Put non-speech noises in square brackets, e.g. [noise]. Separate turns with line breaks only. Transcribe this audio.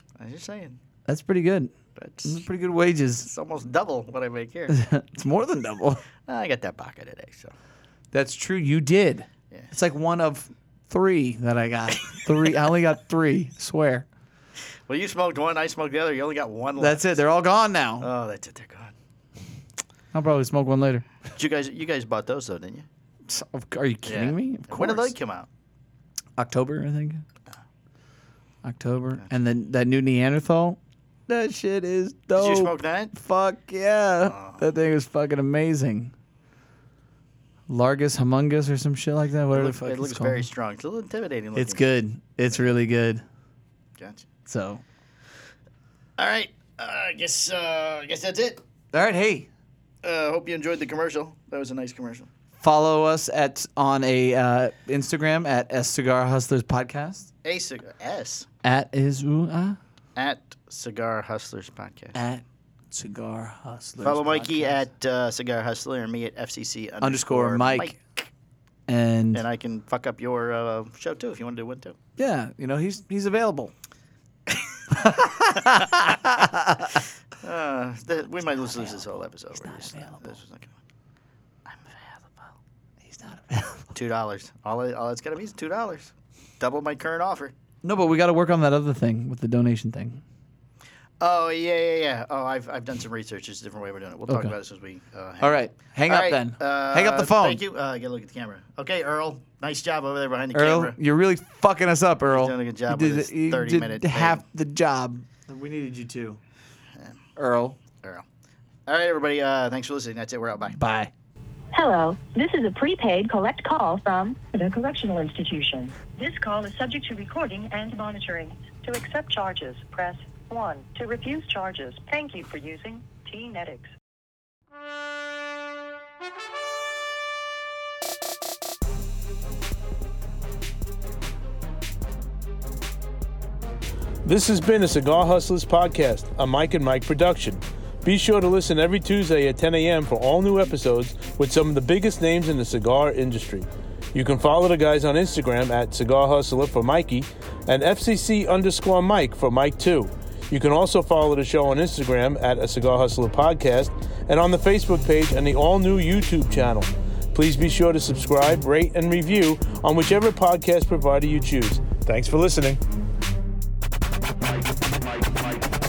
I'm just saying.
That's pretty good.
That's
Those are pretty good wages. [laughs]
it's almost double what I make here.
it's more than double.
I got that pocket today, so
That's true. You did.
Yeah.
It's like one of three that I got. three. I only got three.
[laughs]
Swear.
Well, you smoked one, I smoked the other. You only got one left.
That's it. They're all gone now.
Oh, that's it. They're gone. [laughs]
I'll probably smoke one later.
But you guys, you guys bought those though, didn't you?
S- of- Are you kidding me? Of course.
When did they come out?
October, I think. October, and then that new Neanderthal. That shit is dope.
Did you smoke that?
Fuck yeah! That thing is fucking amazing. Largus humungus or some shit like that. Whatever the
It, look-
fuck
it
it's
looks
called.
very strong. It's a little intimidating looking.
it's good. It's really good.
Gotcha.
So.
All right. Uh, I guess uh, I guess that's it.
All right. Hey,
Uh, hope you enjoyed the commercial. That was a nice commercial.
follow us at on a uh, Instagram at S Cigar Hustlers Podcast.
A cigar S
At is ooh, ah,
at Cigar Hustlers Podcast.
at Cigar Hustlers.
Follow Mikey
Podcast.
at uh, Cigar Hustler and me at FCC underscore,
underscore Mike. And,
And I can fuck up your uh, show too if you want to do one too.
yeah, you know he's he's available.
Uh, th- we might just lose this whole episode. We're just- uh,
available.
this is not gonna work. I'm available.
He's not available.
Two dollars. All it, all it's gonna be is two dollars. Double my current offer.
[laughs] No, but we got to work on that other thing with the donation thing.
Oh yeah, yeah, yeah. Oh, I've, I've done some research. It's a different way we're doing it. We'll talk
Okay.
about it since we. Uh, hang
All
up.
right, hang
All
up
right,
then.
uh,
hang up the phone.
Thank you. Uh, get a look at the camera. Okay, Earl. Nice job over there behind the
Earl,
camera.
you're really fucking us up, Earl.
doing a good job
you
with
did,
this
you
30
did
minute
half
thing.
the job. We needed you too, Earl.
Earl. All right, everybody. Uh, thanks for listening. That's it. We're out. Bye.
Bye.
Hello, this is a prepaid collect call from the correctional institution. This call is subject to recording and monitoring. To accept charges, press 1. To refuse charges, thank you for using T-Netics.
This has been a Cigar Hustlers podcast, a Mike and Mike production. Be sure to listen every Tuesday at 10 a.m. for all new episodes with some of the biggest names in the cigar industry. You can follow the guys on Instagram at Cigar Hustler for Mikey and FCC underscore Mike for Mike 2. You can also follow the show on Instagram at a Cigar Hustler podcast and on the Facebook page and the all new YouTube channel. Please be sure to subscribe, rate, and review on whichever podcast provider you choose. Thanks for listening.
Mike, Mike,